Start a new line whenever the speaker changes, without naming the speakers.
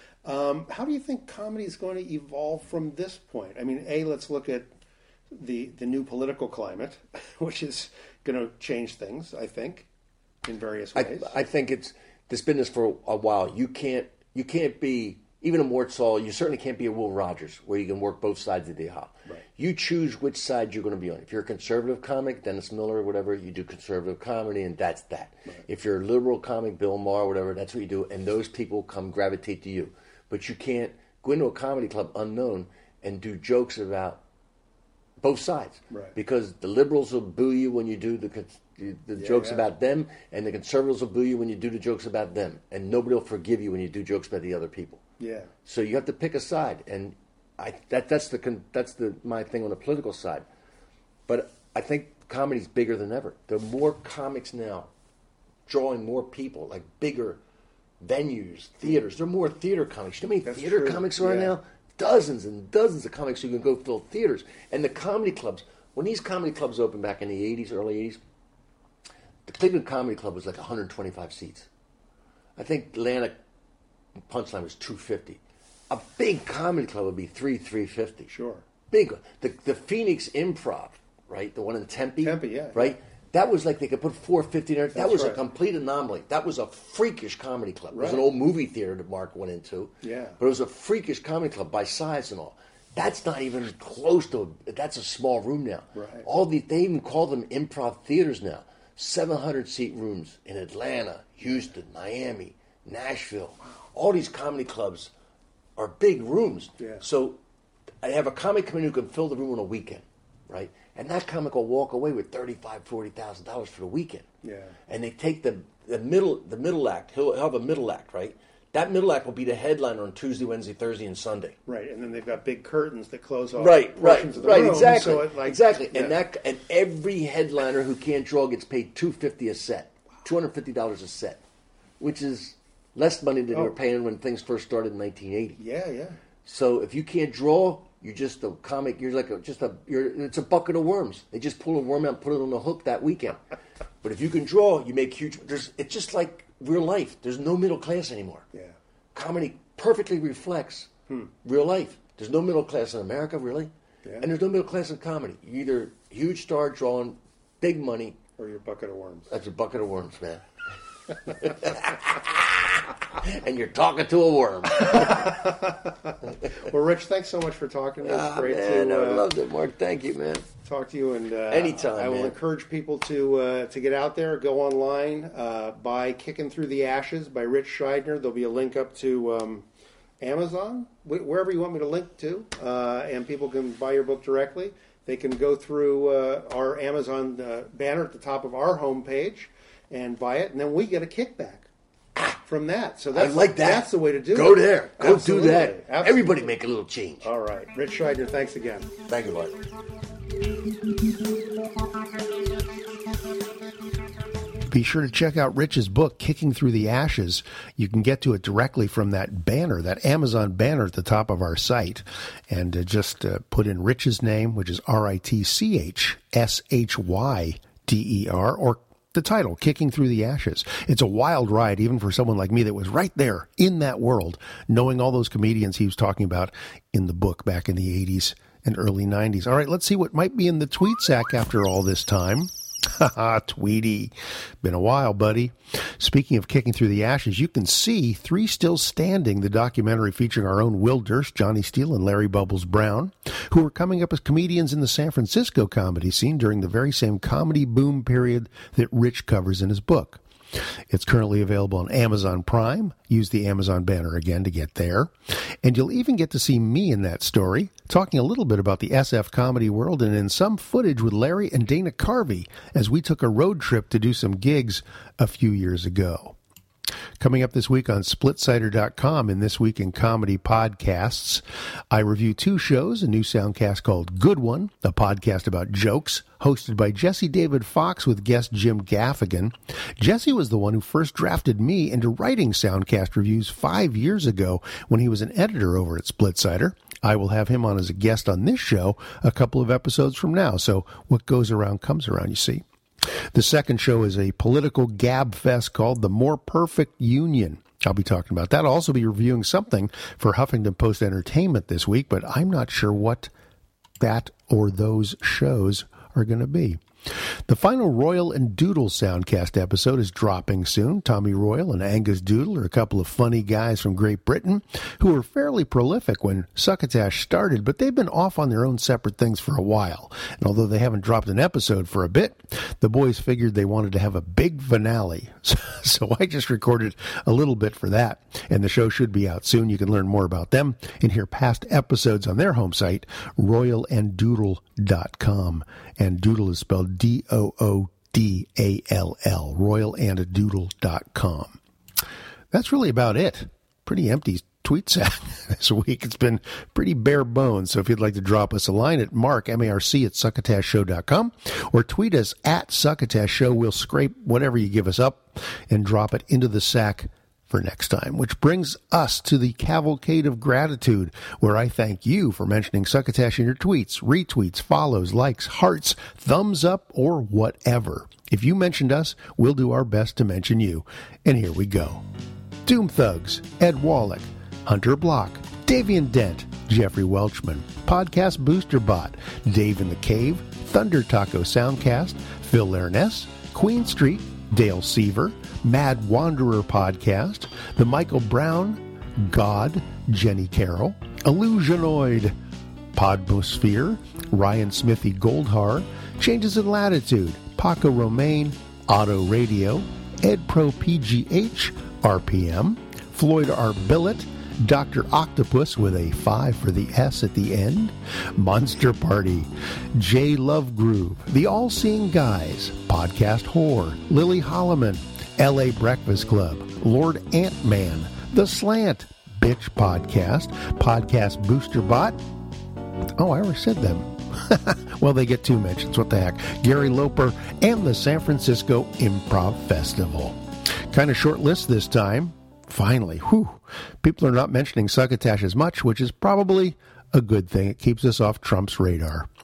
Um, how do you think comedy is going to evolve from this point? I mean, a let's look at the the new political climate, which is going to change things. I think in various ways.
I think it's this business for a while. You can't you can't be even a Mort Sahl. You certainly can't be a Will Rogers where you can work both sides of the aisle.
Right.
You choose which side you're going to be on. If you're a conservative comic, Dennis Miller or whatever, you do conservative comedy, and that's that. If you're a liberal comic, Bill Maher, whatever, that's what you do, and those people come gravitate to you. But you can't go into a comedy club unknown and do jokes about both sides
Right.
because the liberals will boo you when you do the the, the jokes
yeah.
about them, and the conservatives will boo you when you do the jokes about them, and nobody will forgive you when you do jokes about the other people.
yeah.
So you have to pick a side, and I that that's the that's the my thing on the political side. But I think comedy's bigger than ever. There are more comics now, drawing more people, like bigger venues, theaters. There are more theater comics. You know how many
That's
theater
true,
comics are
yeah.
now? Dozens and dozens of comics who can go fill theaters. And the comedy clubs, when these comedy clubs opened back in the 80s, early 80s, the Cleveland Comedy Club was like 125 seats. I think Atlanta Punchline was 250. A big comedy club would be three, 350.
Sure.
Big. one. The, the Phoenix Improv, right? The one in Tempe.
Tempe, yeah.
Right? That was like they could put 450 there. That
That's
was a complete anomaly. That was a freakish comedy club. It was an old movie theater that Mark went into.
Yeah.
But it was a freakish comedy club by size and all. That's not even close to. A, that's a small room now.
Right.
All the they even call them improv theaters now. 700 seat rooms in Atlanta, Houston, Miami, Nashville. All these comedy clubs are big rooms.
Yeah.
So I have a comic come in who can fill the room on a weekend, right? And that comic will walk away with thirty-five, forty thousand dollars for the weekend.
Yeah.
And they take the the middle the middle act. He'll, he'll have a middle act, right? That middle act will be the headliner on Tuesday, Wednesday, Thursday, and Sunday.
Right, and then they've got big curtains that close off
Right, right,
of the
right,
room,
exactly,
So it, like,
exactly.
yeah.
And that and every headliner who can't draw gets paid two fifty a set, two hundred fifty dollars a set, which is less money than they
Oh.
were paying when things first started in nineteen eighty.
Yeah, yeah.
So if you can't draw, you're just a comic. You're like a, just a. You're it's a bucket of worms. They just pull a worm out, and put it on the hook that weekend. But if you can draw, you make huge. There's it's just like real life. There's no middle class anymore.
Yeah.
Comedy perfectly reflects hmm. real life. There's no middle class in America, really,
Yeah.
and there's no middle class in comedy. You're either huge star drawing big money.
Or your bucket of worms.
That's a bucket of worms, man. and you're talking to a worm.
Well, Ritch, thanks so much for talking to us.
Ah,
Great
man,
to
I
uh,
loved it, Marc. Thank you, man.
talk to you. And uh,
Anytime,
I will encourage people to uh, to get out there, go online, uh, buy "Kicking Through the Ashes" by Ritch Shydner. There'll be a link up to um, Amazon, wherever you want me to link to, uh, and people can buy your book directly. They can go through uh, our Amazon uh, banner at the top of our homepage and buy it, and then we get a kickback from that. So
I
that's
like that.
That's the way to do
Go
it.
Go there. Go
Absolutely.
do that.
Absolutely.
Everybody make a little change.
All right, Ritch Shydner, thanks again.
Thank you, Marc.
Be sure to check out Ritch's book, Kicking Through the Ashes. You can get to it directly from that banner, that Amazon banner at the top of our site. And uh, just uh, put in Ritch's name, which is R I T C H S H Y D E R, or the title, Kicking Through the Ashes. It's a wild ride, even for someone like me that was right there in that world, knowing all those comedians he was talking about in the book back in the 80s and early 90s. All right, let's see what might be in the tweet sack after all this time. Haha, Tweety. Been a while, buddy. Speaking of kicking through the ashes, you can see Three Still Standing, the documentary featuring our own Will Durst, Johnny Steele, and Larry Bubbles Brown, who were coming up as comedians in the San Francisco comedy scene during the very same comedy boom period that Ritch covers in his book. It's currently available on Amazon Prime. Use the Amazon banner again to get there. And you'll even get to see me in that story, talking a little bit about the SF comedy world and in some footage with Larry and Dana Carvey as we took a road trip to do some gigs a few years ago. Coming up this week on splitsider.com in This Week in Comedy Podcasts, I review two shows, a new soundcast called Good One, a podcast about jokes, hosted by Jesse David Fox with guest Jim Gaffigan. Jesse was the one who first drafted me into writing soundcast reviews five years ago when he was an editor over at Splitsider. I will have him on as a guest on this show a couple of episodes from now, so what goes around comes around, you see. The second show is a political gab fest called The More Perfect Union. I'll be talking about that. I'll also be reviewing something for Huffington Post Entertainment this week, but I'm not sure what that or those shows are going to be. The final Royal and Doodle Soundcast episode is dropping soon. Tommy Royal and Angus Doodle are a couple of funny guys from Great Britain who were fairly prolific when Succotash started, but they've been off on their own separate things for a while. And although they haven't dropped an episode for a bit, the boys figured they wanted to have a big finale. So I just recorded a little bit for that, and the show should be out soon. You can learn more about them and hear past episodes on their home site, royalanddoodle.com. And doodle is spelled D O O D A L L, royalanddoodle.com. That's really about it. Pretty empty tweet sack this week. It's been pretty bare bones. So if you'd like to drop us a line at mark, M-A-R-C, at succotashshow.com or tweet us at succotash show, we'll scrape whatever you give us up and drop it into the sack for next time, which brings us to the cavalcade of gratitude, where I thank you for mentioning Succotash in your tweets, retweets, follows, likes, hearts, thumbs up, or whatever. If you mentioned us, we'll do our best to mention you. And here we go. Doom Thugs, Ed Wallach, Hunter Block, Davian Dent, Jeffrey Welchman, Podcast Booster Bot, Dave in the Cave, Thunder Taco Soundcast, Phil Larness, Queen Street, Dale Seaver, Mad Wanderer Podcast, The Michael Brown, God, Jenny Carroll, Illusionoid, Podmosphere, Ryan Smithy Goldhar, Changes in Latitude, Paco Romaine, Auto Radio, Ed Pro PGH, RPM, Floyd R. Billett, Dr. Octopus with a 5 for the S at the end, Monster Party, J. Love Groove, The All Seeing Guys, Podcast Whore, Lily Holloman, LA Breakfast Club, Lord Ant Man, The Slant, Bitch Podcast, Podcast Booster Bot. Oh, I already said them. well, they get two mentions. What the heck? Gary Loper and the San Francisco Improv Festival. Kind of short list this time Finally, whew. People are not mentioning Succotash as much, which is probably a good thing. It keeps us off Trump's radar.